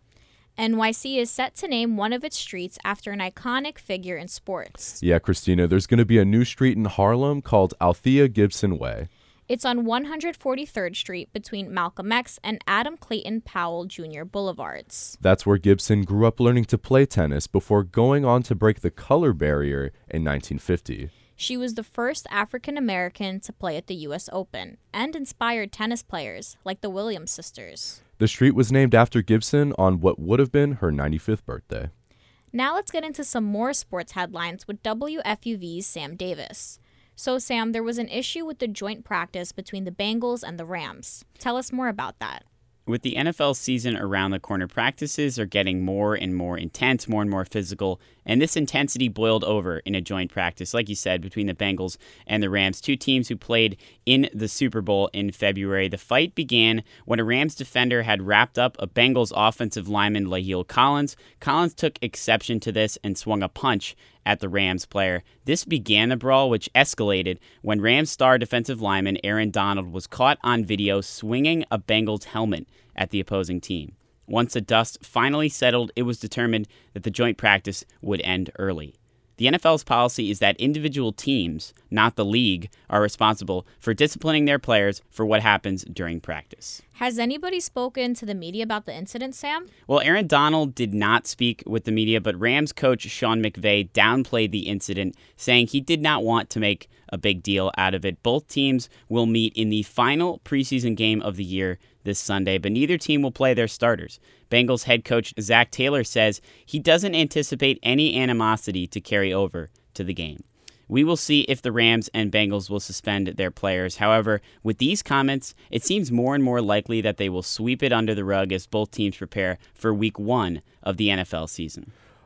NYC is set to name one of its streets after an iconic figure in sports. Yeah, Christina, there's going to be a new street in Harlem called Althea Gibson Way. It's on 143rd Street between Malcolm X and Adam Clayton Powell Jr. Boulevards. That's where Gibson grew up learning to play tennis before going on to break the color barrier in 1950. She was the first African American to play at the U.S. Open and inspired tennis players like the Williams sisters. The street was named after Gibson on what would have been her 95th birthday. Now let's get into some more sports headlines with WFUV's Sam Davis. So, Sam, there was an issue with the joint practice between the Bengals and the Rams. Tell us more about that. With the NFL season around the corner, practices are getting more and more intense, more and more physical, and this intensity boiled over in a joint practice, like you said, between the Bengals and the Rams, two teams who played in the Super Bowl in February. The fight began when a Rams defender had wrapped up a Bengals offensive lineman, La'el Collins. Collins took exception to this and swung a punch at the Rams player. This began the brawl, which escalated when Rams star defensive lineman Aaron Donald was caught on video swinging a Bengals helmet at the opposing team. Once the dust finally settled, it was determined that the joint practice would end early. The NFL's policy is that individual teams, not the league, are responsible for disciplining their players for what happens during practice. Has anybody spoken to the media about the incident, Sam? Well, Aaron Donald did not speak with the media, but Rams coach Sean McVay downplayed the incident, saying he did not want to make a big deal out of it. Both teams will meet in the final preseason game of the year this Sunday, but neither team will play their starters. Bengals head coach Zac Taylor says he doesn't anticipate any animosity to carry over to the game. We will see if the Rams and Bengals will suspend their players. However, with these comments, it seems more and more likely that they will sweep it under the rug as both teams prepare for week one of the NFL season.